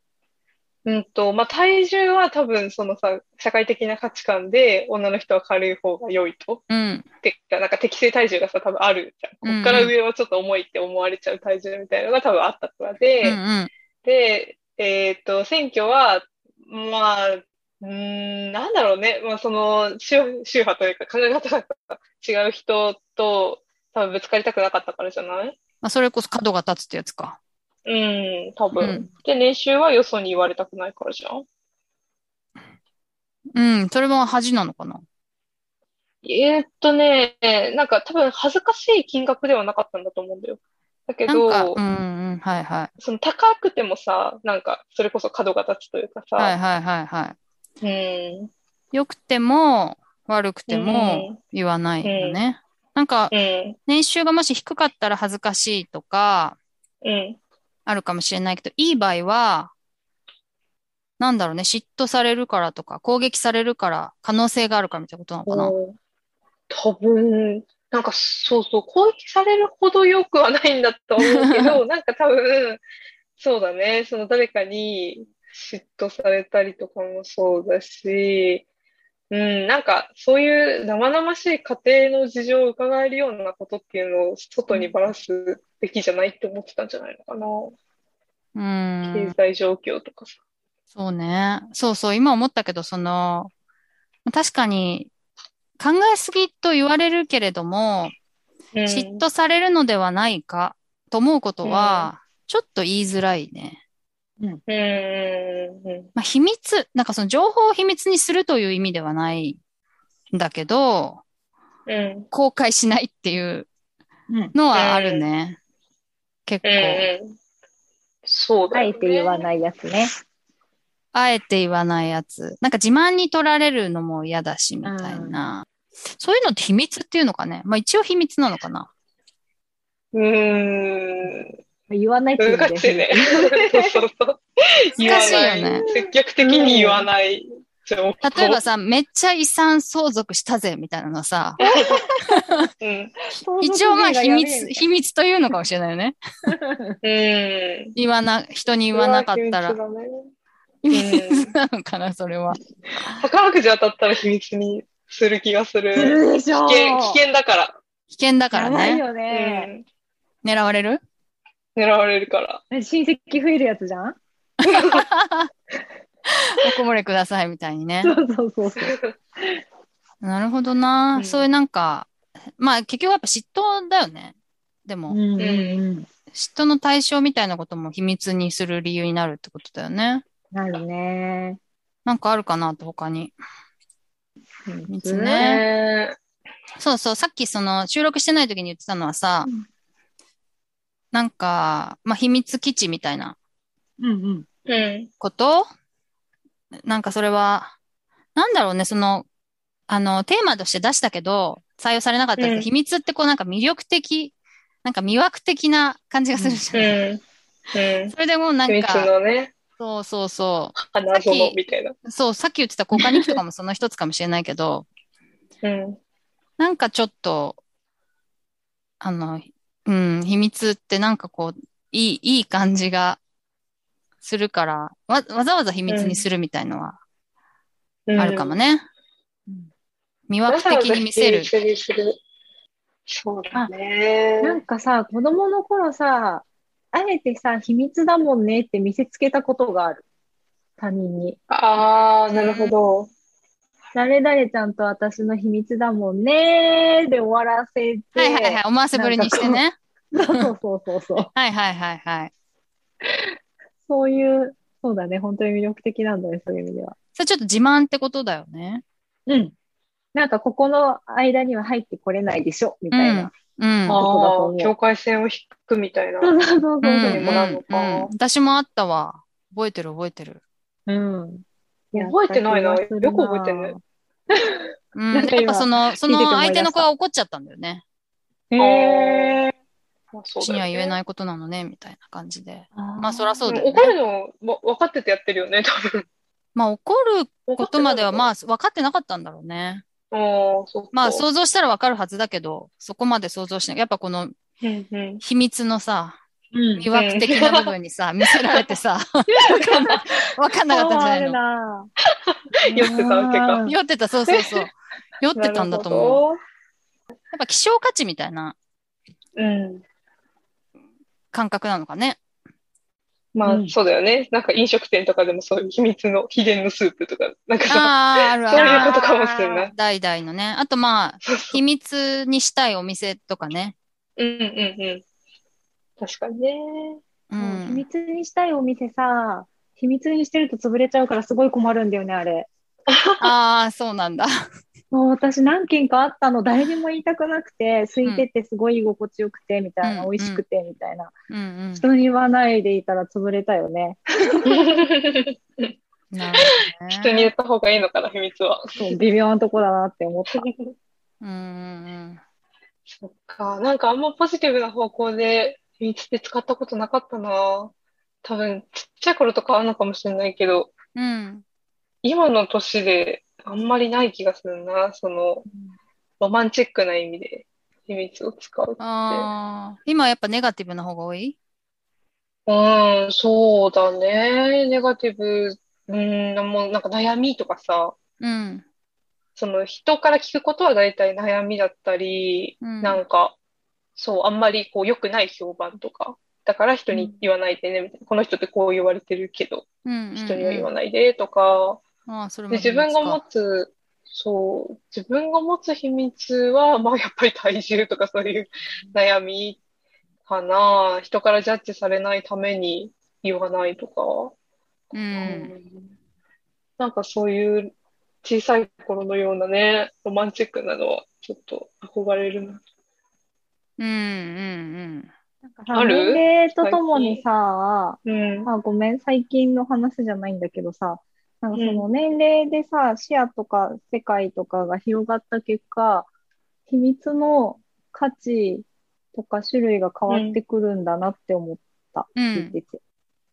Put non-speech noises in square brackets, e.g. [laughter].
うんと、まあ体重は多分そのさ、社会的な価値観で女の人は軽い方が良いと。うん。てか、なんか適正体重がさ、多分あるじゃん。こっから上はちょっと重いって思われちゃう体重みたいなのが多分あったからで、うんうん。で、えっと、選挙は、まあ、うーん、なんだろうね、まあ、その宗、宗派というか考え方が違う人と多分ぶつかりたくなかったからじゃないまあ、それこそ角が立つってやつか。うん、多分。うんで、年収はよそに言われたくないからじゃん。うん。それも恥なのかな。えーっとね、なんか多分恥ずかしい金額ではなかったんだと思うんだよ。だけなんか、ど、うんうん。はいはい。その高くてもさ、なんか、それこそ角が立つというかはいさ、はいはいはうん、い。良くても、悪くてうも言わないよね。なんか、うん、年収がもし低かったら恥ずかしいとか、うん、あるかもしれないけど、いい場合は、なんだろうね、嫉妬されるからとか、攻撃されるから、可能性があるからみたいなことなのかな。うん多分、なんかそうそう、攻撃されるほど良くはないんだと思うけど、なんか多分、そうだね、その誰かに嫉妬されたりとかもそうだし、うん、なんかそういう生々しい家庭の事情を伺えるようなことっていうのを外にばらすべきじゃないって思ってたんじゃないのかうな。ん経。済状況とかさ。そうね。そうそう、今思ったけど、その、確かに、考えすぎと言われるけれども、うん、嫉妬されるのではないかと思うことは、ちょっと言いづらいね。うん、うん、うんまあ、秘密、なんかその情報を秘密にするという意味ではないんだけど、うん、公開しないっていううん。のはあるね。結うん、構。うん。そうだあよえて言わね。ないやつね。あえて言わないやつ。なんか自慢に取られるのも嫌だし、みたいな。そういうのって秘密っていうのかね。まあ一応秘密なのかな。うーん、言わないっていうの難しいね。そうそうそう。言わ難しいよないね。積極的に言わない。ちゃ思う。例えばさ、めっちゃ遺産相続したぜ、みたいなのさ、うん。一応まあ秘相密、続税秘密というのかもしれないよね。がやべえみたいなうん。言わな、人に言わなかったらそれ。は秘秘密だね密だね密 [laughs] なのかな、それは。宝くじ当たったら秘密にする気がすする。るでしょ危険、危険だか危険だからやばいね。よら。ね。狙われるうん。狙われるから。親戚増えるやつじゃんおこぼれください、みたいにねそ。うそうそうそう。なるほどな、うんそういうなんか、まあ結局やっぱ嫉妬だよね。でも、うんううんん嫉妬の対象みたいなことも秘密にする理由になるってことだよね。なるね。なんかあるかなと他に。秘密ねねそうそう、さっきその収録してない時に言ってたのはさ、うんなんか、まあ秘密基地みたいなうんうん。え。ことなんかそれは、なんだろうね、その、あの、テーマとして出したけど、採用されなかったやつうん秘密ってこうなんか魅力的、なんか魅惑的な感じがするじゃうん。ん。うん。うん。 [laughs] それでもうな秘ん密か、のね、そうそうそ花園みたいな。う、そう、さっき言ってた交換日記とかもその一つかもしれないけど、うん。なんかちょっと、あの、うん、秘密ってなんかこう、いい、いい感じがするから、わ、わざわざ秘密にするみたいのはうんあるかもね。うん魅惑的に見せるわ。ざわざ秘密にする。そうだね。なんかさ、子供の頃さ、あえてさ、秘密だもんねって見せつけたことがある。他人に。ああ、なるほど。誰々ちゃんと私の秘密だもんねで終わらせて。はいはいはい、思わせぶりにしてね。そうそうそうそう。はいはいはいはい。そういう、そうだね。本当に魅力的なんだね、そういう意味では。それちょっと自慢ってことだよね。うん。なんか、ここの間には入ってこれないでしょ、みたいな。うん。あそうだとあ思あ、う境界線を引くみたいな。そうそうそううそんう。でもらうのかうんうん私もあったわ。覚えてる覚えてる。うん。覚えてないなやった気がするなよく覚えてる。うん。やなっんか今ぱその、そ聞いてての思い出相した手の子が怒っちゃったんだよね。へえ。まあ、そううちだによはね言えないことなのね、みたいな感じで。ままあそらそうだようんね。怒るのも分かっててやってるよね、多分。まあ怒る怒こってとまではまあ、あ分かってなかったんだろうね。ああ、そっか。まあ想像したら分かるはずだけど、そこまで想像しない。やっぱこのうんうん。秘密のさ、うん魅惑的な部分にさ、見せられて [laughs] さ、分かんな分かんなかったんじゃないのない酔ってたわけか酔ってた、そうそう [laughs] そう。酔ってたんだと思う。う。やっぱ希少価値みたいなうん。感覚なのかね。まあ、うんそうだよね。なんか飲食店とかでもそういう秘密の秘伝のスープとか、なんかさ、ああ、あるそういうあこる。とかもしれない。代々のね。あとまあ、秘密にしたいお店とかね。うんうんうん。確かにね。 [laughs] [laughs] う秘ん。密にしたいお店さ、秘密にしてると潰れちゃうからすごい困るんだよね、あれ。ああ、そう [laughs] なんだ。もう私何軒かあったの、誰にも言いたくなくて、空いててすごい居心地よくて、みたいな、うん美味しくて、みたいな。うん人に言わないでいたら潰れたよね。うん。なるほどね。人に言った方がいいのかな、秘密は。そう、微妙なとこだなって思った。うんうんそっか。なんかあんまポジティブな方向で秘密って使ったことなかったな。多分、ちっちゃい頃とかあるのかもしれないけど、うん。うん。今の年であんまりない気がするな。その、ロマンチックな意味で秘密を使うって。ああ。今やっぱネガティブな方が多いうん、そうだね。ネガティブ、うん、もうなんか悩みとかさ、うん。その人から聞くことは大体悩みだったり、うんなんか、そう、あんまりこう良くない評判とか、だから人に言わないでね、みたいなこの人ってこう言われてるけど、うん。人には言わい。ないでとか、ああ、それで、も自分が持つ。つ、そう、自分が持つ秘密は、 [laughs] まあやっぱり体重とかそういう悩みかな。人からジャッジされないために言わないとか。うん。なんかそういう小さい頃のようなね、ロマンチックなのはちょっと憧れるな。うんうんある年齢とともにさ、うん。あ、ごめん、最近の話じゃないんだけどさ、なんかその年齢でさ、視野とか世界とかが広がった結果、秘密の価値とか種類が変わってくるんだなって思っうん。うてん。て、